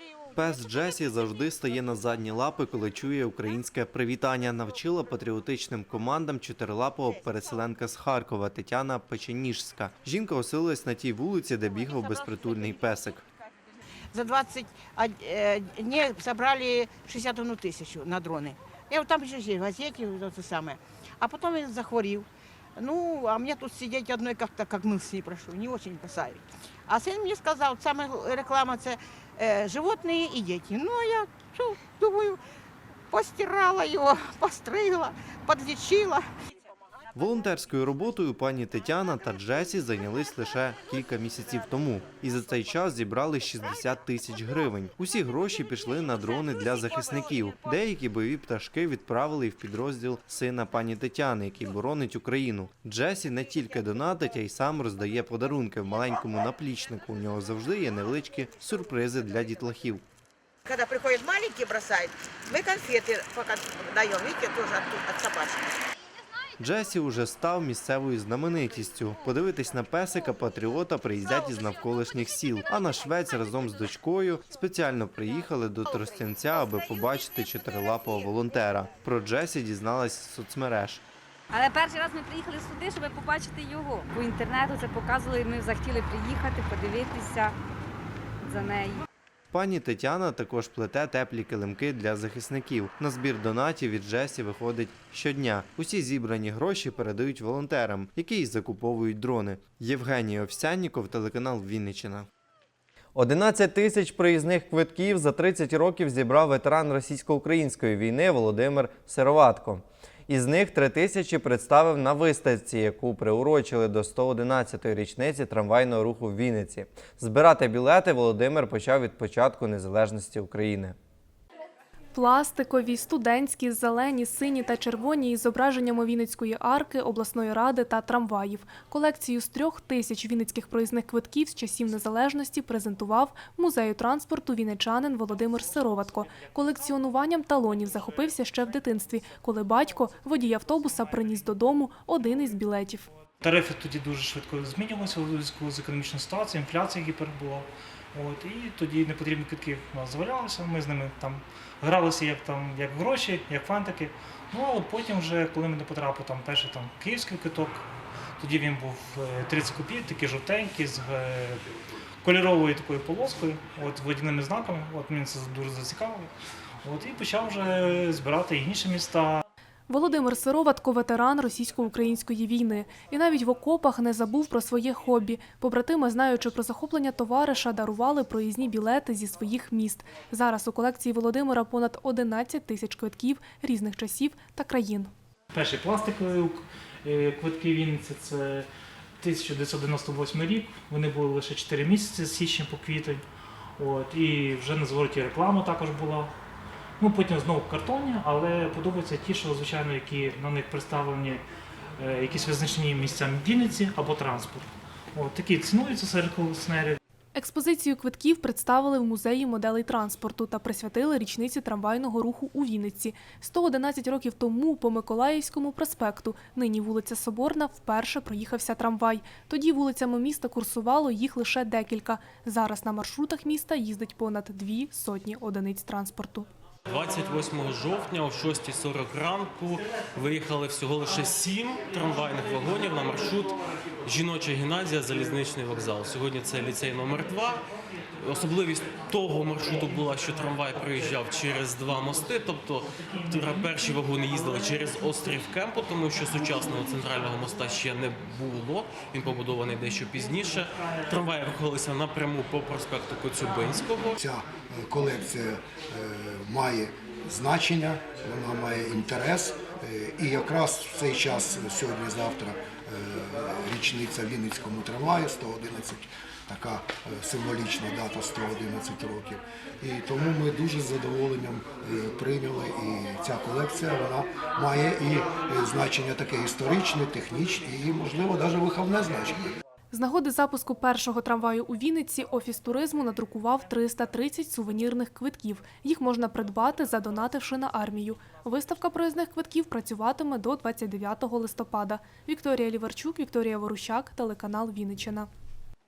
Пес Джесі завжди стає на задні лапи, коли чує українське привітання. Навчила патріотичним командам чотирилапого переселенка з Харкова Тетяна Печеніжська. Жінка оселилась на тій вулиці, де бігав безпритульний песик. За 20 э, дней собрали 61 тисячу на дрони. Я там ще є газети, вот це саме. А потім він захворів. Ну, а мені тут сидеть одной как-то, как мысли прошу, не очень бросають. А син мені сказав, саме реклама це е, животні і діти. Ну, а я що, думаю, постирала його, постригла, подлічила. Волонтерською роботою пані Тетяна та Джесі зайнялись лише кілька місяців тому. І за цей час зібрали 60 тисяч гривень. Усі гроші пішли на дрони для захисників. Деякі бойові пташки відправили в підрозділ сина пані Тетяни, який боронить Україну. Джесі не тільки донатить, а й сам роздає подарунки в маленькому наплічнику. У нього завжди є невеличкі сюрпризи для дітлахів. Когда приходят маленькие, бросают, мы конфеты пока даем, видите, тоже от, от собачки. Джесі уже став місцевою знаменитістю. Подивитись на песика патріота приїздять із навколишніх сіл. А на Швець разом з дочкою спеціально приїхали до Тростянця, аби побачити чотирилапого волонтера. Про Джесі дізналась соцмереж. Але перший раз ми приїхали сюди, щоб побачити його. По інтернету це показували, ми захотіли приїхати, подивитися за нею. Пані Тетяна також плете теплі килимки для захисників. На збір донатів від Джесі виходить щодня. Усі зібрані гроші передають волонтерам, які й закуповують дрони. Євгеній Овсянніков, телеканал Вінниччина. 11 тисяч проїзних квитків за 30 років зібрав ветеран російсько-української війни Володимир Сироватко. Із них три тисячі представив на виставці, яку приурочили до 111-ї річниці трамвайного руху в Вінниці. Збирати білети Володимир почав від початку незалежності України. Пластикові, студентські, зелені, сині та червоні із зображеннями Вінницької арки, обласної ради та трамваїв. Колекцію з трьох тисяч вінницьких проїзних квитків з часів незалежності презентував музею транспорту вінничанин Володимир Сироватко. Колекціонуванням талонів захопився ще в дитинстві, коли батько, водій автобуса, приніс додому один із білетів. Тарифи тоді дуже швидко змінювалися зв'язку з економічною ситуацією, інфляцією, які перебувала. От, і тоді непотрібні квитки у нас завалялися, ми з ними там гралися як там, як гроші, як фантики. Ну а от потім, вже, коли мене потрапив там перший там, київський квиток, тоді він був е, 30 копійок, такий жовтенький, з е, кольоровою такою полоскою, от, водяними знаками. От, мені це дуже зацікавило. От, і почав вже збирати інші міста. Володимир Сироватко – ветеран російсько-української війни. І навіть в окопах не забув про своє хобі. Побратими, знаючи про захоплення товариша, дарували проїзні білети зі своїх міст. Зараз у колекції Володимира понад 11 тисяч квитків різних часів та країн. Перші пластикові е, квитки Вінниці це 1998 рік. Вони були лише 4 місяці з січня по квітень. От, і вже на звороті реклама також була. Ну, потім знову картонні, але подобаються ті, що, звичайно, які на них представлені е, якісь визначені місця Вінниці або транспорт. От, такі цінуються серед колекціонерів. Експозицію квитків представили в музеї моделей транспорту та присвятили річниці трамвайного руху у Вінниці. 111 років тому по Миколаївському проспекту, нині вулиця Соборна, вперше проїхався трамвай. Тоді вулицями міста курсувало їх лише декілька. Зараз на маршрутах міста їздить понад дві сотні одиниць транспорту. 28 жовтня о 6.40 ранку виїхали всього лише сім трамвайних вагонів на маршрут жіноча гімназія залізничний вокзал. Сьогодні це ліцей номер 2 Особливість того маршруту була, що трамвай проїжджав через два мости, тобто перші вагони їздили через острів Кемпу, тому що сучасного центрального моста ще не було. Він побудований дещо пізніше. Трамваї рухалися напряму по проспекту Коцюбинського. Ця колекція е, має значення, вона має інтерес. е, І якраз в цей час сьогодні-завтра річниця Вінницькому трамваю 111, така е, символічна дата 111 років. І тому ми дуже з задоволенням е, прийняли. І ця колекція вона має і е, значення таке історичне, технічне і, можливо, навіть виховне значення. З нагоди запуску першого трамваю у Вінниці офіс туризму надрукував 330 сувенірних квитків. Їх можна придбати, задонативши на армію. Виставка проїзних квитків працюватиме до 29 листопада. Вікторія Ліварчук, Вікторія Ворущак, телеканал Вінниччина.